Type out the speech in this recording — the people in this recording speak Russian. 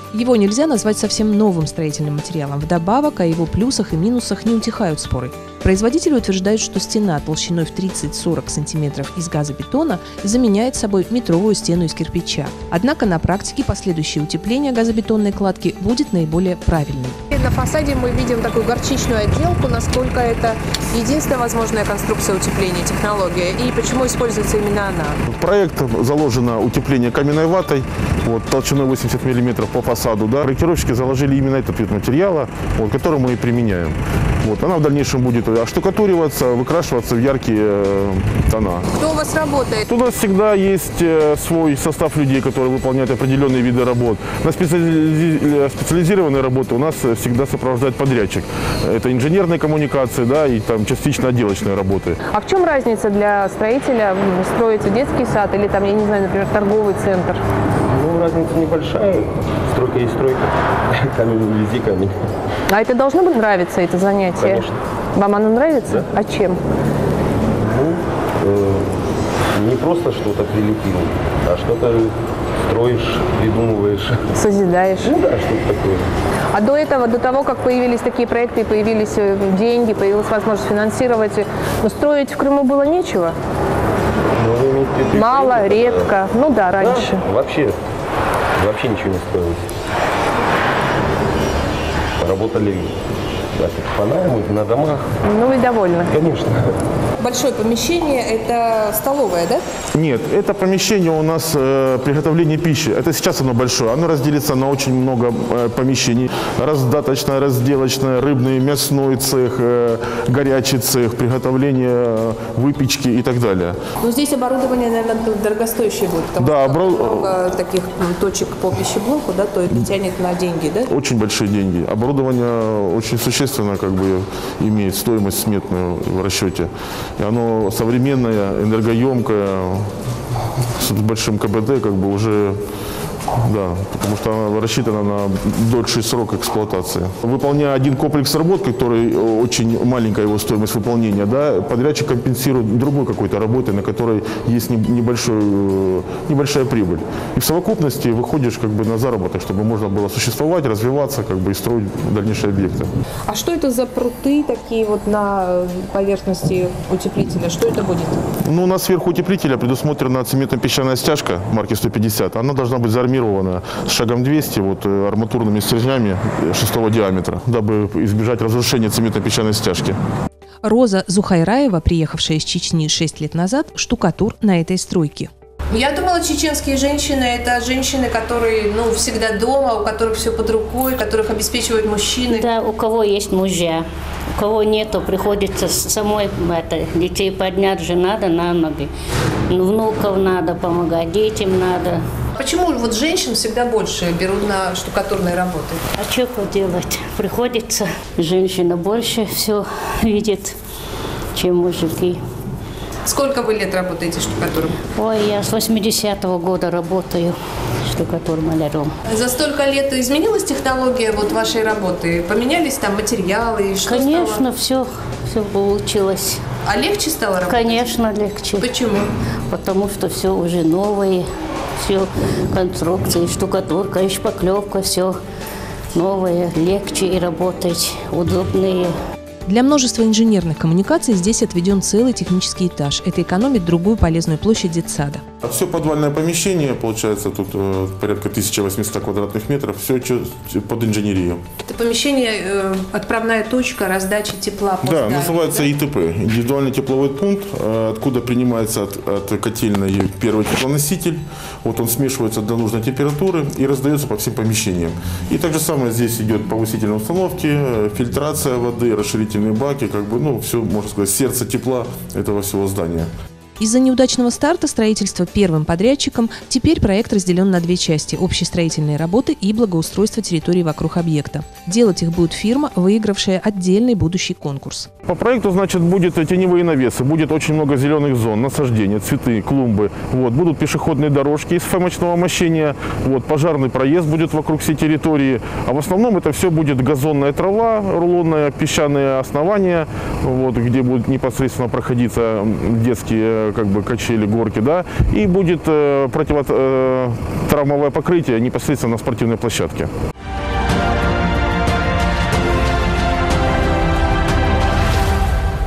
Его нельзя назвать совсем новым строительным материалом. Вдобавок, о его плюсах и минусах не утихают споры. Производители утверждают, что стена толщиной в 30-40 сантиметров из газобетона заменяет собой метровую стену из кирпича. Однако на практике последующее утепление газобетонной кладки будет наиболее правильным. На фасаде мы видим такую горчичную отделку, насколько это единственная возможная конструкция утепления, технология, и почему используется именно она. Проект заложено утепление каменной ватой, вот, толщиной 80 мм по фасаду. Да. Проектировщики заложили именно этот вид материала, вот, который мы и применяем. Вот, она в дальнейшем будет оштукатуриваться, выкрашиваться в яркие э, тона. Кто у вас работает? У нас всегда есть э, свой состав людей, которые выполняют определенные виды работ. На э, специализированные работы у нас всегда сопровождает подрядчик. Это инженерные коммуникации, да, и там частично отделочные работы. А в чем разница для строителя м, строить детский сад или там, я не знаю, например, торговый центр? Ну, разница небольшая. Стройка есть стройка. Камень везде камень. А это должно быть нравиться, это занятие? Конечно. Вам оно нравится? А чем? Ну, э, не просто что-то прилепил, а что-то строишь, придумываешь. Созидаешь. Ну да, что-то такое. А до этого, до того, как появились такие проекты, появились э, деньги, появилась возможность финансировать, э, но строить в Крыму было нечего? Ну, Мало, редко. Ну да, да? раньше. Да, вообще, вообще ничего не стоило. Работали на домах. Ну и довольно. Конечно. Большое помещение – это столовая, да? Нет, это помещение у нас э, приготовление пищи. Это сейчас оно большое. Оно разделится на очень много э, помещений. Раздаточное, разделочное, рыбный, мясной цех, э, горячий цех, приготовление э, выпечки и так далее. Ну, здесь оборудование, наверное, дорогостоящее будет, потому Да, что много таких точек по пищеблоку, да, то это тянет на деньги, да? Очень большие деньги. Оборудование очень существенно как бы имеет стоимость сметную в расчете. И оно современное, энергоемкое, с большим КБД как бы уже да, потому что она рассчитана на дольший срок эксплуатации. Выполняя один комплекс работ, который э, очень маленькая его стоимость выполнения, да, подрядчик компенсирует другой какой-то работой, на которой есть не- небольшой, э, небольшая прибыль. И в совокупности выходишь как бы на заработок, чтобы можно было существовать, развиваться как бы, и строить дальнейшие объекты. А что это за пруты такие вот на поверхности утеплителя? Что это будет? Ну, у нас сверху утеплителя предусмотрена цементно-песчаная стяжка марки 150. Она должна быть заармирована с шагом 200 вот, э, арматурными стержнями э, шестого диаметра, дабы избежать разрушения цементно-песчаной стяжки. Роза Зухайраева, приехавшая из Чечни 6 лет назад, штукатур на этой стройке. Я думала, чеченские женщины – это женщины, которые, ну, всегда дома, у которых все под рукой, которых обеспечивают мужчины. Да, у кого есть мужья, у кого нету, приходится с- самой это, детей поднять же надо на ноги. Ну, Внуков надо помогать, детям надо. Почему вот женщин всегда больше берут на штукатурные работы? А что поделать? Приходится. Женщина больше все видит, чем мужики. Сколько вы лет работаете штукатуром? Ой, я с 80-го года работаю штукатур-маляром. За столько лет изменилась технология вот вашей работы? Поменялись там материалы? Что Конечно, все, все получилось. стало? А легче стало работать? Конечно, легче. Почему? потому что все уже новое, все конструкции, штукатурка, и шпаклевка, все новое, легче и работать, удобнее. Для множества инженерных коммуникаций здесь отведен целый технический этаж. Это экономит другую полезную площадь детсада. Все подвальное помещение, получается, тут э, порядка 1800 квадратных метров, все под инженерию. Это помещение, э, отправная точка раздачи тепла по Да, зданию, называется да? ИТП, индивидуальный тепловой пункт, э, откуда принимается от, от котельной первый теплоноситель. Вот он смешивается до нужной температуры и раздается по всем помещениям. И так же самое здесь идет повысительные установки, фильтрация воды, расширительные баки, как бы, ну, все, можно сказать, сердце тепла этого всего здания. Из-за неудачного старта строительства первым подрядчиком теперь проект разделен на две части – общие строительные работы и благоустройство территории вокруг объекта. Делать их будет фирма, выигравшая отдельный будущий конкурс. По проекту, значит, будет теневые навесы, будет очень много зеленых зон, насаждения, цветы, клумбы. Вот, будут пешеходные дорожки из фэмочного мощения, вот, пожарный проезд будет вокруг всей территории. А в основном это все будет газонная трава, рулонная, песчаные основания, вот, где будут непосредственно проходиться детские как бы, качели, горки, да, и будет э, противотравмовое покрытие непосредственно на спортивной площадке.